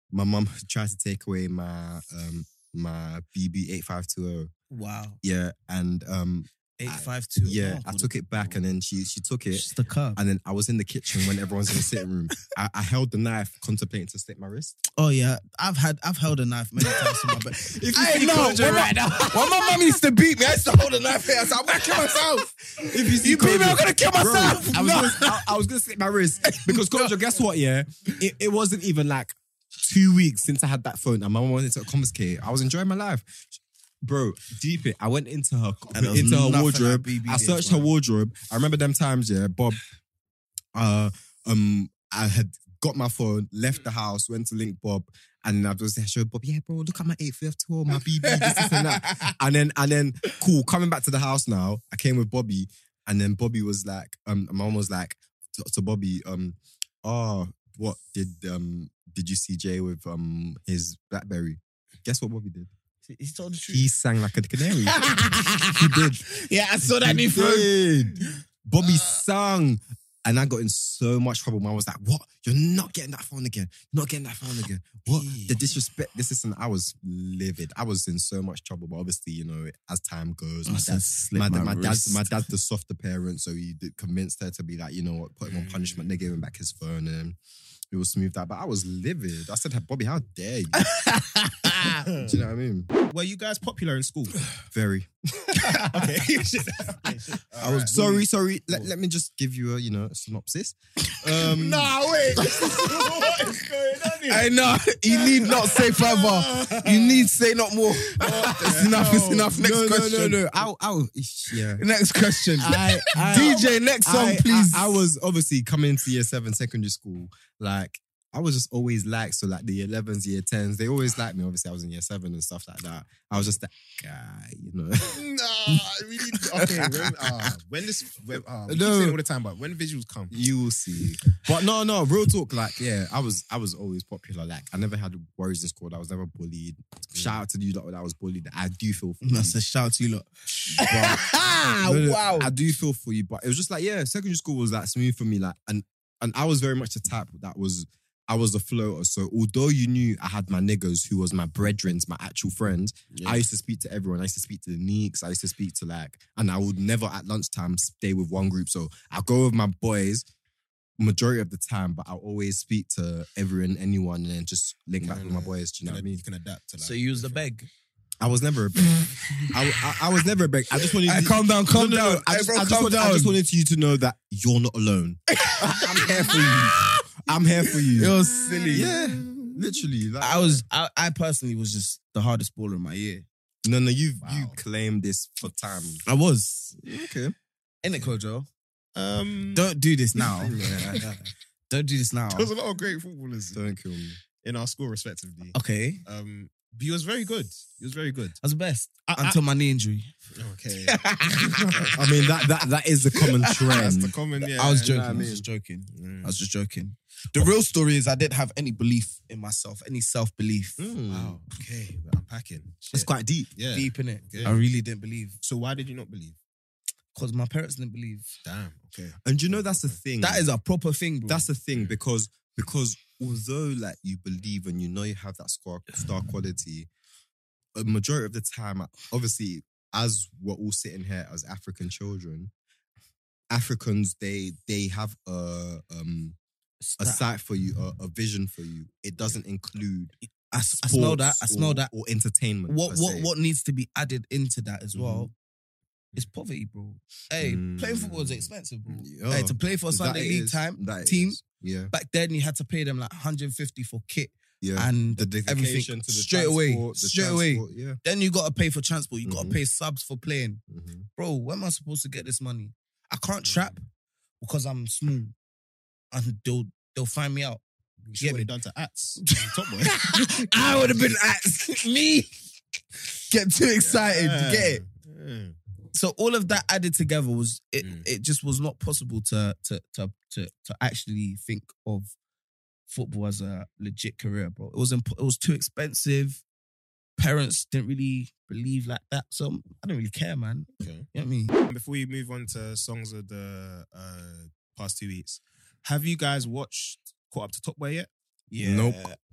my mum tried to take away my um my BB eight five two zero. wow. Yeah, and um Eight five two. Oh, yeah, I took it back, and then she she took it, It's the cup. and then I was in the kitchen when everyone's in the sitting room. I, I held the knife, contemplating to stick my wrist. Oh yeah, I've had I've held a knife many times in my bed. If I see know, Kojo when I- now, Well, my mum used to beat me. I used to hold a knife here. I said, I'm gonna kill myself. if you see You beat me, Kojo- I'm gonna kill Bro, myself. I was, No. gonna, I, I was gonna slit my wrist because Kojo, guess what? Yeah, it, it wasn't even like two weeks since I had that phone, and my mom wanted to confiscate. it. I was enjoying my life, bro. Deep it. I went into her And there was into her nothing wardrobe. at BB I days, searched her man. wardrobe. I remember them times. Yeah, Bob. Uh, um, I had got my phone, left the house, went to link Bob, and then I was there. Showed Bob, yeah, bro, look at my eight fifth tour, my BB, this, this, and that. And then and then cool, coming back to the house now, I came with Bobby, and then Bobby was like, um, my mom was like to, to Bobby, um, oh, what did um did you see Jay with um his Blackberry? Guess what Bobby did? He told the truth. He sang like a canary. he did. Yeah, I saw that He new phone. did. Bobby sang. And I got in so much trouble. Mum was like, "What? You're not getting that phone again. Not getting that phone again. What? The disrespect. This is." And I was livid. I was in so much trouble. But obviously, you know, as time goes, my dad, my, my, dad's my dad's the softer parent, so he did, convinced her to be like, you know what, put him Hmm. on punishment. They gave him back his phone, and it was smoothed out. But I was livid. I said, Bobby, how dare you? Do you know what I mean? Were you guys popular in school? Very. okay. I was sorry, sorry. Let, let me just give you a you know a synopsis. Um, Nah, wait. what is going on here? I know. You need not say further. You need say not more. It's enough. It's enough. Next no, no, question. no, no. I, I, yeah. Next question. I, I, DJ, next song, I- please. I, I was obviously coming into year seven secondary school, like I was just always liked. So like the 11s, year 10s, they always liked me. Obviously, I was in year seven and stuff like that. I was just that guy, you know. Nah, I really. Okay, when, uh, when this, when, uh, we keep No. saying it all the time, but when visuals come, you will see. But no, no, real talk. Like, yeah, I was, I was always popular. Like, I never had worries in school. I was never bullied. Shout out to you that when I was bullied. I do feel for you. That's a shout to you lot. But- Ah, No, no, I do feel for you, but it was just like, yeah, secondary school was like smooth for me. Like, and and I was very much the type that was I was a floater. So although you knew I had my niggas who was my brethrens, my actual friends, I used to speak to everyone. I used to speak to the Neeks. I used to speak to like, and I would never at lunchtime stay with one group. So I go with my boys majority of the time, but I'll always speak to everyone, anyone, and then just link back with my boys. Do you you, know what I can, mean? you can adapt to that. So you was the beg. I was never a beg. I, I, I was never a beg. I just wanted. Hey, to, calm down, calm No, no, no. down. I, Hey, just, bro, I, just calm want- I just down. wanted you to know that you're not alone. I'm here for you. I'm here for you. You're silly. Yeah, literally. Like, I was. I, I personally was just the hardest baller in my year. no, no. You you Wow. claim this for time. I was Okay. in it, Kojo. um, Don't do this now. Yeah. Don't do this now. there was a lot of great footballers Don't kill me. in our school, respectively. Okay, Um, but he was very good. He was very good. I was the best I- I- until my knee injury. okay, I mean that that that is the common that's the trend. common. Yeah, I was you joking. know what I, I was mean? just joking. I was just joking. The real story is I didn't have any belief in myself, any self belief. Mm. Wow. Okay, we're unpacking. It's Shit. quite deep. yeah. Deep in it. Yeah. I really didn't believe So why did you not believe? because my parents didn't believe. Damn. Okay. And you know that's the thing. That is a proper thing, bro. That's the thing because because although like you believe and you know you have that star, star quality, a majority of the time, obviously, as we're all sitting here as African children, Africans they they have a um a That- sight for you, a, a vision for you. It doesn't include I, s- I smell sports that. I smell or- that. or entertainment. What per what se. Mm-hmm. what needs to be added into that as well is poverty, bro. Hey, Mm. playing football is expensive, bro. Yeah. Hey, to play for That Sunday it league is, time that it team is. Yeah, back then, you had to pay them like 150 for kit yeah. and the dedication everything to the straight away, transport, the straight away. transport, Yeah. Then you got to pay for transport. You got to Mhm. pay subs for playing. Mhm. Bro, where am I supposed to get this money? I can't trap because I'm small, and they'll they'll find me out. You should me. have done to Ats. Top boy. I would have been at me. Get too excited, Yeah. get it. Yeah. So all of that added together was it. Mm. It just was not possible to to to to to actually think of football as a legit career, bro. It was imp- it was too expensive. Parents didn't really believe like that, so I don't really care, man. Okay. You know what I mean? And Before we move on to songs of the uh, past two weeks, have you guys watched caught up to Top Boy yet? Yeah. Nope.